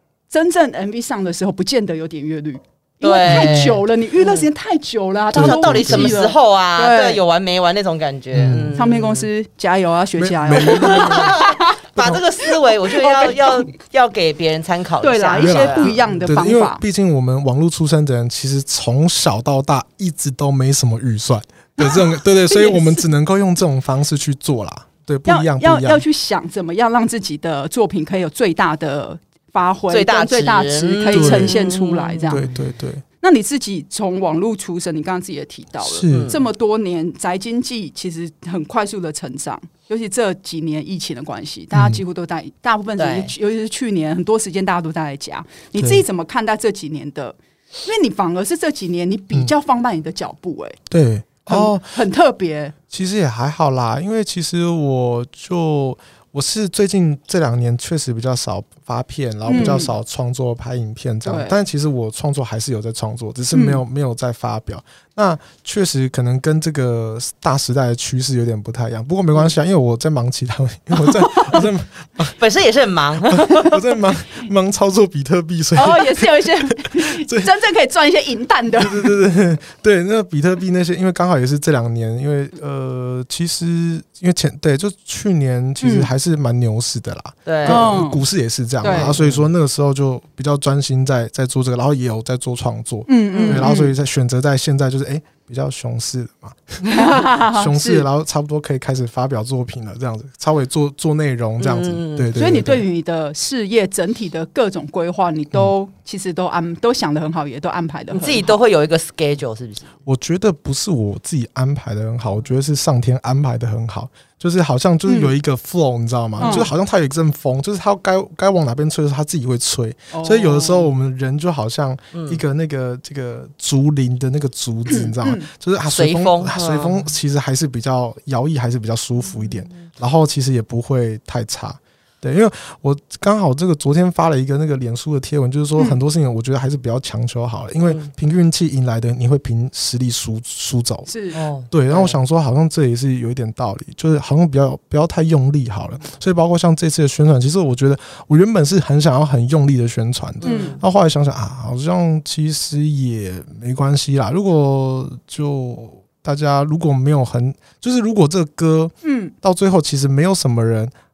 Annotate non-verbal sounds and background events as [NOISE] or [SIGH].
真正 MV 上的时候，不见得有点阅率，因为对太久了，你预热时间太久了啊、就大家是都到底什么时候啊？对对，有完没完那种感觉。嗯嗯，唱片公司加油啊，学起来没哦。没没没把这个思维，我觉得 [LAUGHS] 要要要给别人参考 [LAUGHS] 对下啦，啊。一些原来不一样的对方对，因为法，毕竟我们网络出身的人，其实从小到大一直都没什么预算的这 [LAUGHS] 种，对对，所以我们只能够用这种方式去做啦。对，不要一样，不要一要样。去想怎么样让自己的作品可以有最大的发挥，最大跟最大值值嗯可以对呈现出来。这样，嗯对对对，那你自己从网络出身，你刚刚自己也提到了，是这么多年宅经济其实很快速的成长，尤其这几年疫情的关系，大嗯家几乎都在，大部分人尤其是去年很多时间大家都待在家。你自己怎么看待这几年的？因为你反而是这几年你比较放慢你的脚步、哎、对。嗯哦，很很特别，其实也还好啦，因为其实我就我是最近这两年确实比较少发片，然后比较嗯少创作拍影片这样，对嗯但其实我创作还是有在创作，只是没有、没有在发表。那确实可能跟这个大时代的趋势有点不太一样，不过没嗯关系啊，因为我在忙其他， [LAUGHS] 因为我在我在本身也是很忙，我在忙 [LAUGHS] 忙操作比特币，所以然后哦也是有一些这真正可以赚一些银蛋的。对对对 [LAUGHS] 对，那比特币那些，因为刚好也是这两年，因为呃，其实因为前对，就去年其实嗯还是蛮牛市的啦。 [LAUGHS] 对对，嗯股市也是这样嘛，对然后所以说那个时候就比较专心在在做这个，然后也有在做创作，嗯对，然 [LAUGHS] 后所以在选择在现在就是哎、诶比较熊市了嘛，熊市，啊是然后差不多可以开始发表作品了，这样子稍微做做内容这样嗯子，嗯嗯对对对所以你对对于你的事业整体的各种规划，你都、嗯其实都安都想的很好，也都安排的。你自己都会有一个 schedule 是不是？我觉得不是我自己安排的很好，我觉得是上天安排的很好，就是好像就是有一个 flow，、你知道吗？嗯就是好像它有一阵风，就是它该该往哪边吹，它自己会吹，哦所以有的时候我们人就好像嗯一个那个这个竹林的那个竹子，你知道吗？就是啊，随随风风啊随风嗯其实还是比较摇曳，还是比较舒服一点，然后其实也不会太差。对，因为我刚好这个昨天发了一个那个脸书的贴文，就是说嗯很多事情我觉得还是比较强求好了，因为嗯凭运气赢来的，你会凭实力输输走。是哦，对，然后我想说，好像这也是有一点道理，就是好像不要不要太用力好了。所以包括像这次的宣传，其实我觉得我原本是很想要很用力的宣传的，嗯那后来想想啊，好像其实也没关系啦。如果就大家如果没有很，就是如果这个歌嗯到最后其实没有什么人